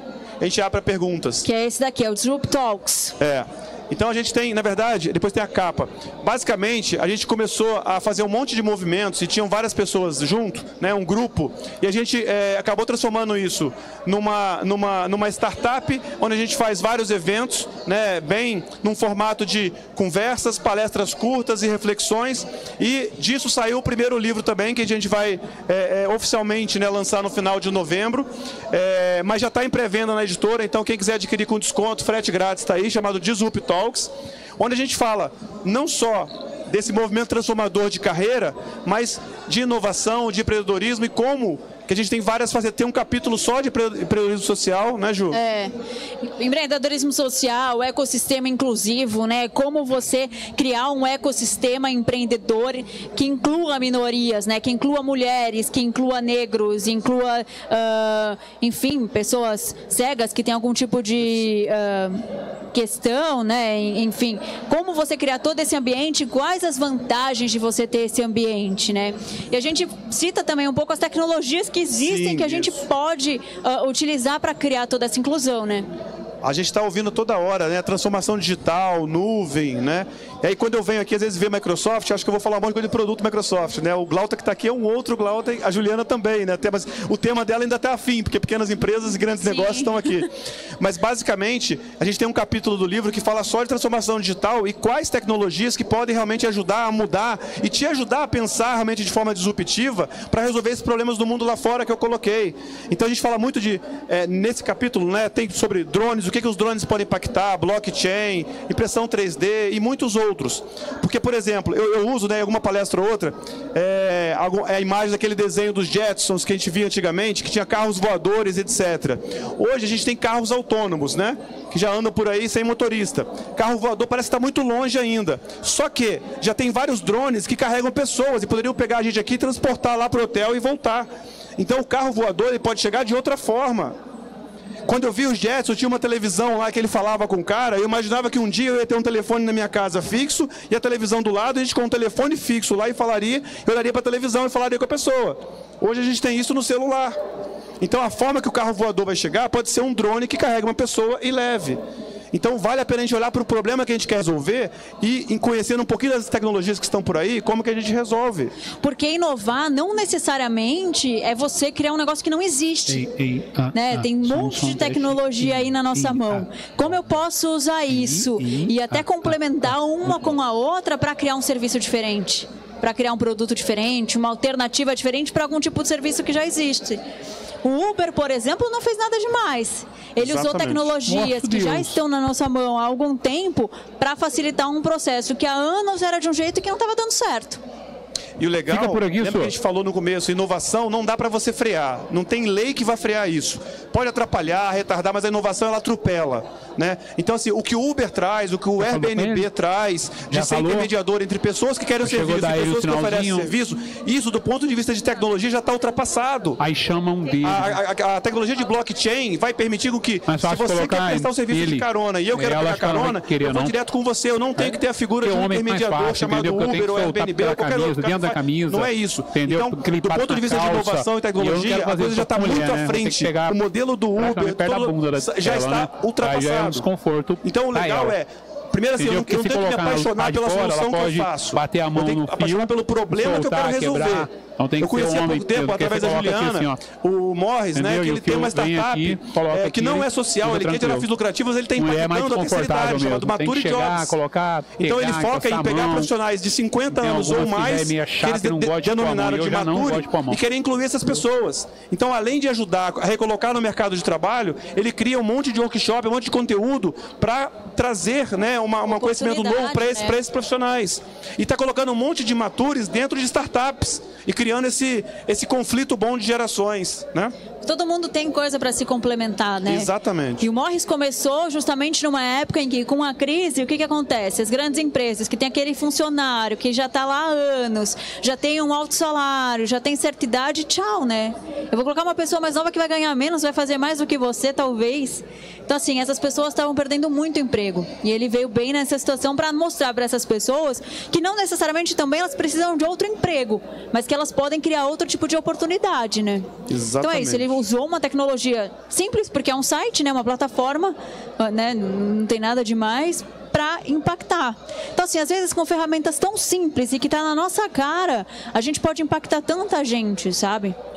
A gente abre para perguntas. Que é esse daqui, é o Disrupt Talks. É. Então a gente tem, na verdade, depois tem a capa. Basicamente, a gente começou a fazer um monte de movimentos e tinham várias pessoas junto, né, um grupo, e a gente é, acabou transformando isso numa, numa, numa startup onde a gente faz vários eventos, né, bem num formato de conversas, palestras curtas e reflexões. E disso saiu o primeiro livro também, que a gente vai é, é, oficialmente né, lançar no final de novembro. Mas já está em pré-venda na editora, então quem quiser adquirir com desconto, frete grátis está aí, chamado Disrupt Talks, onde a gente fala não só desse movimento transformador de carreira, mas de inovação, de empreendedorismo e como que a gente tem várias facetas. Tem um capítulo só de empreendedorismo social, né, Ju? É. Empreendedorismo social, ecossistema inclusivo, né? Como você criar um ecossistema empreendedor que inclua minorias, né? Que inclua mulheres, que inclua negros, inclua, uh, enfim, pessoas cegas que têm algum tipo de uh, questão, né? Enfim, como você criar todo esse ambiente, quais as vantagens de você ter esse ambiente, né? E a gente cita também um pouco as tecnologias que existem Sim, que a gente pode uh, utilizar para criar toda essa inclusão, né? A gente está ouvindo toda hora, né? Transformação digital, nuvem, né? E aí quando eu venho aqui, às vezes ver Microsoft, acho que eu vou falar um monte de coisa de produto Microsoft, né? O Glauta que está aqui é um outro Glauta, a Juliana também, né? Mas o tema dela ainda está afim, porque pequenas empresas e grandes Sim. negócios estão aqui. Mas basicamente, a gente tem um capítulo do livro que fala só de transformação digital e quais tecnologias que podem realmente ajudar a mudar e te ajudar a pensar realmente de forma disruptiva para resolver esses problemas do mundo lá fora que eu coloquei. Então a gente fala muito de, é, nesse capítulo, né? Tem sobre drones, o que, que os drones podem impactar, blockchain, impressão 3D e muitos outros outros. Porque, por exemplo, eu, eu uso né, em alguma palestra ou outra é, a imagem daquele desenho dos Jetsons que a gente via antigamente, que tinha carros voadores, etc. Hoje a gente tem carros autônomos, né? Que já andam por aí sem motorista. Carro voador parece estar muito longe ainda. Só que já tem vários drones que carregam pessoas e poderiam pegar a gente aqui, transportar lá para o hotel e voltar. Então o carro voador ele pode chegar de outra forma. Quando eu vi os Jetsons, tinha uma televisão lá que ele falava com o cara, eu imaginava que um dia eu ia ter um telefone na minha casa fixo e a televisão do lado, a gente com um telefone fixo lá e falaria, eu olharia para a televisão e falaria com a pessoa. Hoje a gente tem isso no celular. Então a forma que o carro voador vai chegar pode ser um drone que carrega uma pessoa e leve. Então vale a pena a gente olhar para o problema que a gente quer resolver e, em conhecendo um pouquinho das tecnologias que estão por aí, como que a gente resolve. Porque inovar não necessariamente é você criar um negócio que não existe. né? Tem um monte de tecnologia aí na nossa mão. Como eu posso usar isso e até complementar uma com a outra para criar um serviço diferente? Para criar um produto diferente, uma alternativa diferente para algum tipo de serviço que já existe. O Uber, por exemplo, não fez nada demais. Ele Exatamente. usou tecnologias que já estão na nossa mão há algum tempo para facilitar um processo que há anos era de um jeito que não estava dando certo. E o legal, Fica por aqui, lembra que a gente falou no começo, inovação não dá para você frear. Não tem lei que vai frear isso. Pode atrapalhar, retardar, mas a inovação ela atropela. Né? Então, assim, o que o Uber traz, o que o Já Airbnb traz, de Já ser falou? intermediador entre pessoas que querem o serviço e pessoas que oferecem serviço, isso, do ponto de vista de tecnologia, já está ultrapassado. Aí chamam dele. A, a, a, tecnologia de blockchain vai permitir que, se você quer prestar um serviço ele. de carona e eu quero pegar carona, eu vou direto com você. Eu não tenho é. que ter a figura de um intermediador chamado Uber ou Airbnb ou qualquer outro camisa. Não é isso. Entendeu? Então, do ponto de vista de inovação e tecnologia, a coisa já está muito à né? frente. O modelo do Uber já está né? ultrapassado. Um desconforto. Então, o legal é Primeiro assim, eu eu não tenho que me apaixonar pela solução que eu faço. Bater a mão eu tenho que me apaixonar pelo problema que eu quero resolver. Então tem que eu conheci há pouco tempo, através da Juliana, assim, o Morris, né, que ele tem uma startup aqui, é, que não é social, ele quer tirar fins lucrativos, ele está impactando a terceira idade, chamado Mature Jobs. Colocar, então ele foca em pegar profissionais de 50 anos ou mais, que eles denominaram de Mature, e querem incluir essas pessoas. Então, além de ajudar a recolocar no mercado de trabalho, ele cria um monte de workshop, um monte de conteúdo para trazer né, uma, um conhecimento novo para esses, né? esses profissionais. E está colocando um monte de matures dentro de startups e criando esse, esse conflito bom de gerações, né? Todo mundo tem coisa para se complementar, né? Exatamente. E o Morris começou justamente numa época em que, com a crise, o que, que acontece? As grandes empresas que tem aquele funcionário que já está lá há anos, já tem um alto salário, já tem certa idade, tchau, né? Eu vou colocar uma pessoa mais nova que vai ganhar menos, vai fazer mais do que você, talvez. Então, assim, essas pessoas estavam perdendo muito emprego. E ele veio bem nessa situação para mostrar para essas pessoas que não necessariamente também elas precisam de outro emprego, mas que elas podem criar outro tipo de oportunidade, né? Exatamente. Então é isso, ele usou uma tecnologia simples, porque é um site, né, uma plataforma, né, não tem nada demais, para impactar. Então, assim, às vezes com ferramentas tão simples e que está na nossa cara, a gente pode impactar tanta gente, sabe?